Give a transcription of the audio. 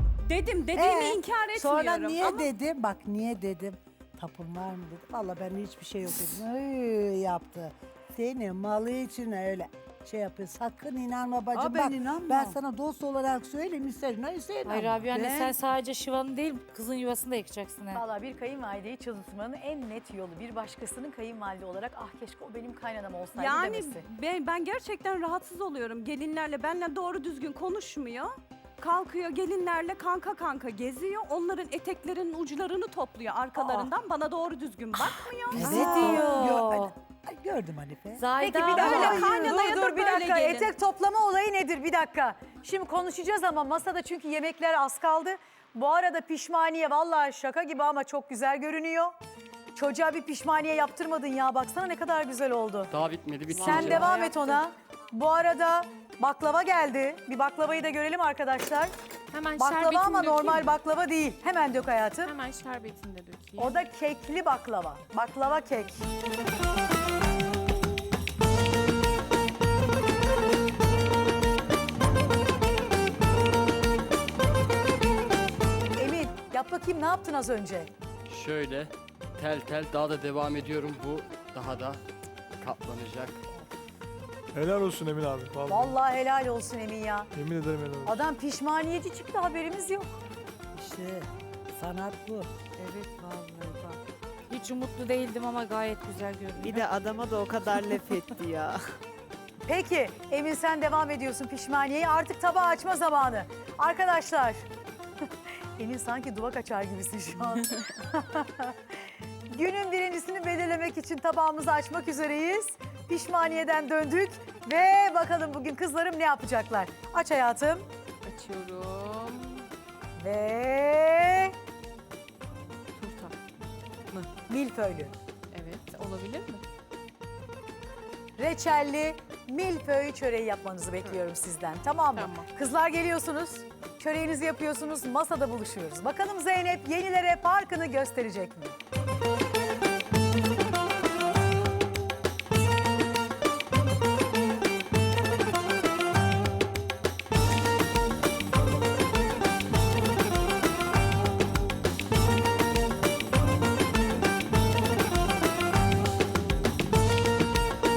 Dedim, dediğimi Ee, inkar etmiyorum. Sonra niye ama dedim? Bak niye dedim? Tapın var mı dedim. Valla ben hiçbir şey yok dedim. Iy, yaptı. Seni malı için öyle şey yapıyor. Sakın inanma bacım. Aa, ben Bak, inanmam. Ben sana dost olarak söyleyeyim isterim. Ne isterim. Hayır abi anne Ben- sen sadece Şiva'nın değil kızın yuvasını da yıkacaksın ha. Valla bir kayınvalideyi çıldırtmanın en net yolu bir başkasının kayınvalide olarak ah keşke o benim kaynanam olsaydı yani demesi. ben, ben gerçekten rahatsız oluyorum. Gelinlerle benimle doğru düzgün konuşmuyor. Kalkıyor gelinlerle kanka kanka geziyor. Onların eteklerinin uçlarını topluyor arkalarından. Bana doğru düzgün bakmıyor. Bizi Aa, diyor. Ay, gördüm Hanife. Zayda Peki bir dakika. Öyle kaynanaya dur da dur bir dakika. gelin. Etek toplama olayı nedir? Bir dakika. Şimdi konuşacağız ama masada çünkü yemekler az kaldı. Bu arada pişmaniye vallahi şaka gibi ama çok güzel görünüyor. Çocuğa bir pişmaniye yaptırmadın ya. Baksana ne kadar güzel oldu. Daha bitmedi bitince. Sen devam et ona. Bu arada baklava geldi. Bir baklavayı da görelim arkadaşlar. Hemen Baklava şerbetini ama dökeyim normal mi? baklava değil. Hemen dök hayatım. Hemen şerbetini de dökeyim. O da kekli baklava. Baklava kek. Bakayım ne yaptın az önce? Şöyle tel tel daha da devam ediyorum. Bu daha da katlanacak. Helal olsun Emin abi. Vallahi. Vallahi helal olsun Emin ya. Yemin ederim helal olsun. Adam pişmaniyeci çıktı haberimiz yok. İşte sanat bu. Evet vallahi bak. Hiç umutlu değildim ama gayet güzel görünüyor. Bir de adama da o kadar laf etti ya. Peki Emin sen devam ediyorsun pişmaniyeyi. Artık tabağı açma zamanı. Arkadaşlar. Emin sanki duvak açar gibisin şu an. Günün birincisini belirlemek için tabağımızı açmak üzereyiz. Pişmaniyeden döndük ve bakalım bugün kızlarım ne yapacaklar. Aç hayatım Açıyorum. ve Turta. milföylü. Evet olabilir mi? Reçelli milföy çöreği yapmanızı bekliyorum sizden. Tamam mı? Tamam. Kızlar geliyorsunuz. Çöreğinizi yapıyorsunuz. Masada buluşuyoruz. Bakalım Zeynep yenilere farkını gösterecek mi?